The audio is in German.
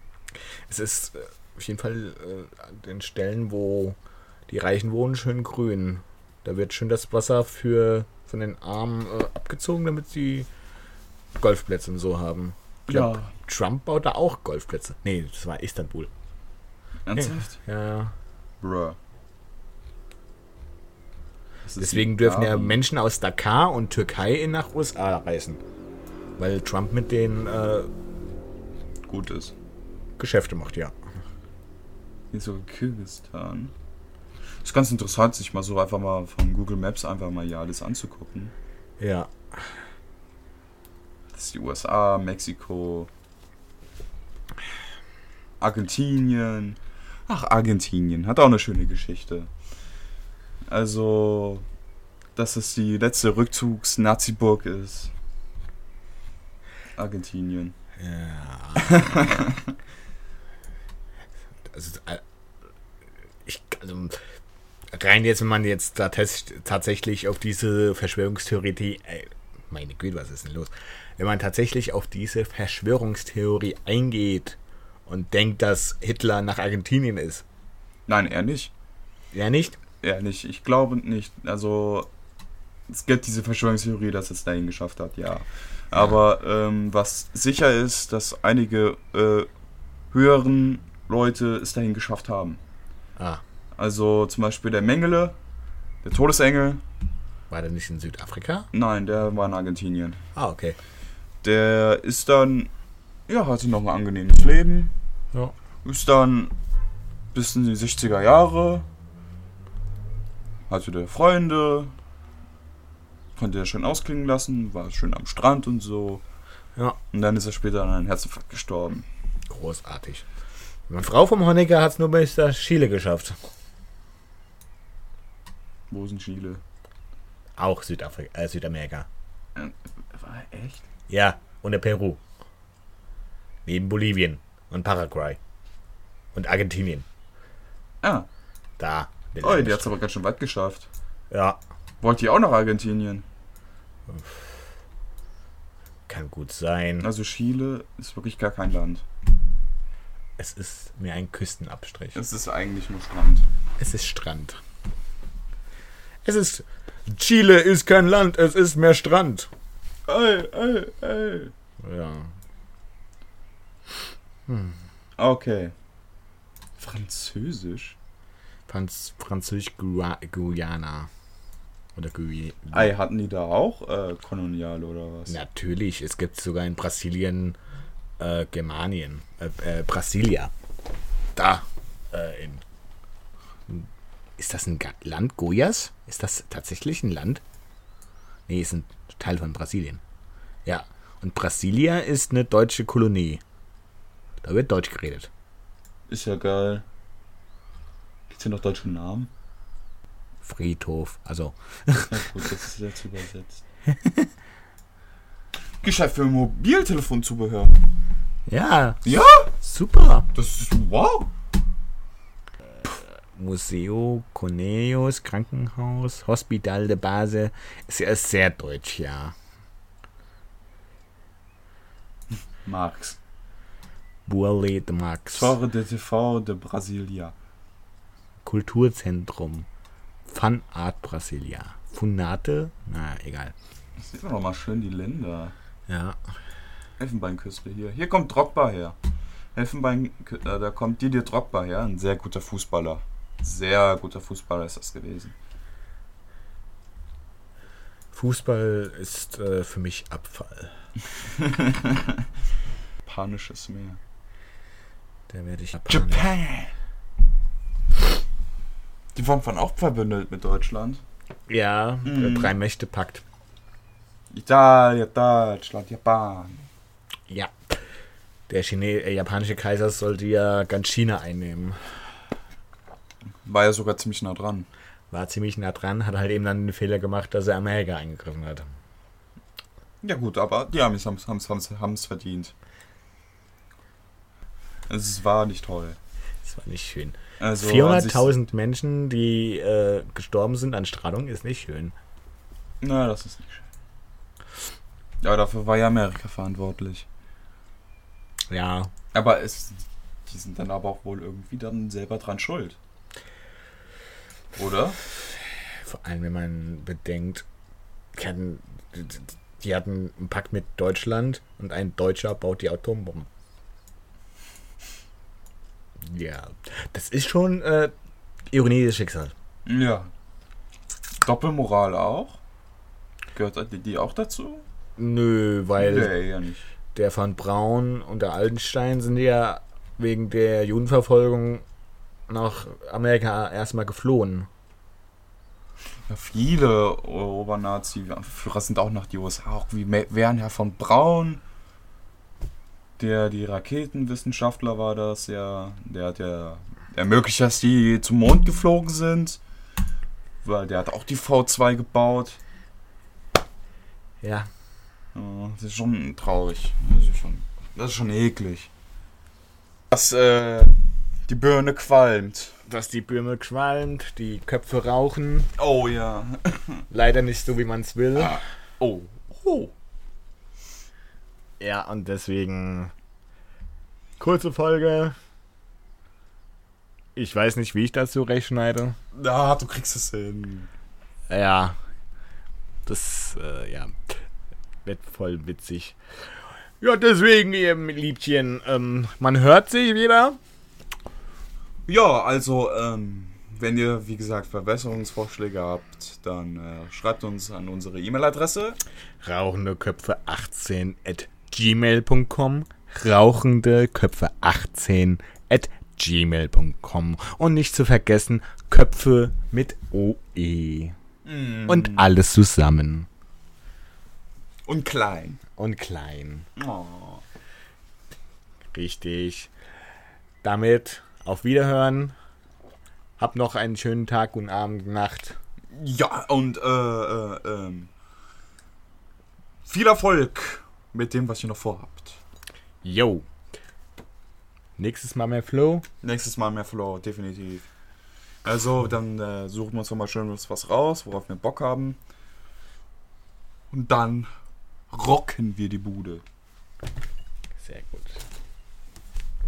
Es ist äh, auf jeden Fall äh, an den Stellen, wo die Reichen wohnen, schön grün. Da wird schön das Wasser für von den Armen äh, abgezogen, damit sie Golfplätze und so haben. Ich glaub, Ja. Trump baut da auch Golfplätze. Nee, das war Istanbul. Ernsthaft? Ja. Bruh. Das ist Deswegen wie dürfen ja Darwin. Menschen aus Dakar und Türkei nach USA reisen. Weil Trump mit denen äh, Gut ist. Geschäfte macht, ja. Hier so Kirgistan. Ist ganz interessant, sich mal so einfach mal von Google Maps einfach mal hier alles anzugucken. Ja. Das ist die USA, Mexiko, Argentinien. Ach, Argentinien hat auch eine schöne Geschichte. Also, dass es die letzte Rückzugs-Nazi-Burg ist. Argentinien. Ja. also, äh, ich, also, rein jetzt, wenn man jetzt da test, tatsächlich auf diese Verschwörungstheorie, äh, meine Güte, was ist denn los? Wenn man tatsächlich auf diese Verschwörungstheorie eingeht und denkt, dass Hitler nach Argentinien ist, Nein, er nicht. ja nicht? Er nicht. Ich glaube nicht. Also, es gibt diese Verschwörungstheorie, dass es dahin geschafft hat, ja. Aber ähm, was sicher ist, dass einige äh, höheren Leute es dahin geschafft haben. Ah, Also zum Beispiel der Mengele, der Todesengel. war der nicht in Südafrika? Nein, der war in Argentinien. Ah, okay. Der ist dann, ja, hatte noch ein angenehmes Leben. Ja. Ist dann bis in die 60er Jahre. Hatte der Freunde. Konnte er schön ausklingen lassen, war schön am Strand und so. Ja. Und dann ist er später an einem Herzinfarkt gestorben. Großartig. Meine Frau vom Honecker hat es nur bis nach Chile geschafft. Wo ist denn Chile? Auch Südafrika, äh, Südamerika. Äh, War er echt? Ja, und der Peru. Neben Bolivien und Paraguay. Und Argentinien. Ah, Da. oh, der hat es aber ganz schön weit geschafft. Ja, Wollt ihr auch nach Argentinien? kann gut sein. Also Chile ist wirklich gar kein Land. Es ist mir ein Küstenabstrich. Es ist eigentlich nur Strand. Es ist Strand. Es ist. Chile ist kein Land, es ist mehr Strand. Ey, ey, ey. Ja. Okay. Französisch? Franz Französisch Gua- Guyana. Oder Guyana. Ey, hatten die da auch äh, Kolonial oder was? Natürlich, es gibt sogar in Brasilien äh, Germanien. Äh, äh, Brasilia. Da. Äh, in, ist das ein Ga Land Goyas? Ist das tatsächlich ein Land? Nee, ist ein Teil von Brasilien. Ja. Und Brasilia ist eine deutsche Kolonie. Da wird Deutsch geredet. Ist ja geil. Gibt's hier noch deutsche Namen? Friedhof. Also, Ja gut, das ist jetzt übersetzt. Geschäft für Mobiltelefonzubehör. ja, Ja, super. das ist wow. Museo Cornelius, Krankenhaus, Hospital de Base. Ist ja sehr deutsch, ja. Marx. Burle de Max. Torre de TV de Brasilia. Kulturzentrum. Fun Art Brasilia. Funate? Na, egal. Das sieht man doch mal schön die Länder. Ja. Elfenbeinküste hier. Hier kommt Drogba her. Elfenbein, äh, da kommt Didier Drogba her. Ein sehr guter Fußballer. Sehr guter Fußballer ist das gewesen. Fußball ist äh, für mich Abfall. Panisches Meer. Da werde ich japanisch. Japan! Die Form waren auch verbündelt mit Deutschland. Ja, Mhm. äh, drei Mächte packt. Italien, Deutschland, Japan. Ja. Der Chine äh, japanische Kaiser sollte ja ganz China einnehmen. War ja sogar ziemlich nah dran. War ziemlich nah dran, hat halt eben dann den Fehler gemacht, dass er Amerika eingegriffen hat. Ja gut, aber die Amis haben es haben's, haben's, haben's verdient. Es war nicht toll. Das war nicht schön. Also an sich- 400.000 Menschen, die äh, gestorben sind an Strahlung, ist nicht schön. Na, das ist nicht schön. Aber dafür war ja Amerika verantwortlich. Ja, Aber es, die sind dann aber auch wohl irgendwie dann selber dran schuld. Oder? vor allem wenn man bedenkt, die hatten, die hatten einen Pakt mit Deutschland und ein Deutscher baut die Atombomben. Ja, das ist schon äh, Ironie des Schicksals. Ja. Doppelmoral auch? Gehört die, die auch dazu? Nö, weil Nee, eher nicht. der Van Braun und der Altenstein sind ja wegen der Judenverfolgung nach Amerika erstmal geflohen. Ja, viele Obernazi-Anführer sind auch nach die USA, auch wie Me- Wernher von Braun, der die Raketenwissenschaftler war das ja, der hat ja ermöglicht, dass die zum Mond geflogen sind, weil der hat auch die V2 gebaut. Ja, Ja, Das ist schon traurig. Das ist schon, das ist schon eklig. Dass äh, die Birne qualmt. dass die Böhme qualmt, die Köpfe rauchen. Oh ja. Leider nicht so, wie man es will. Oh. Oh. Ja, und deswegen kurze Folge. Ich weiß nicht, wie ich das zurechtschneide. Ah, du kriegst es hin. Ja, das äh, ja, wird voll witzig. Ja, deswegen, ihr Liebchen, ähm, man hört sich wieder. Ja, also, ähm, wenn ihr, wie gesagt, Verbesserungsvorschläge habt, dann äh, schreibt uns an unsere E-Mail-Adresse. Rauchendeköpfe 18 at gmail.com. Rauchendeköpfe18 at gmail.com. Und nicht zu vergessen, Köpfe mit OE. Und alles zusammen. Und klein. Und klein. Oh. Richtig. Damit auf Wiederhören. Habt noch einen schönen Tag, guten Abend, gute Nacht. Ja, und äh, äh, ähm, viel Erfolg mit dem, was ihr noch vorhabt. Yo. Nächstes Mal mehr Flow. Nächstes Mal mehr Flow, definitiv. Also, dann äh, suchen wir uns nochmal schön was raus, worauf wir Bock haben. Und dann rocken wir die Bude. Sehr gut.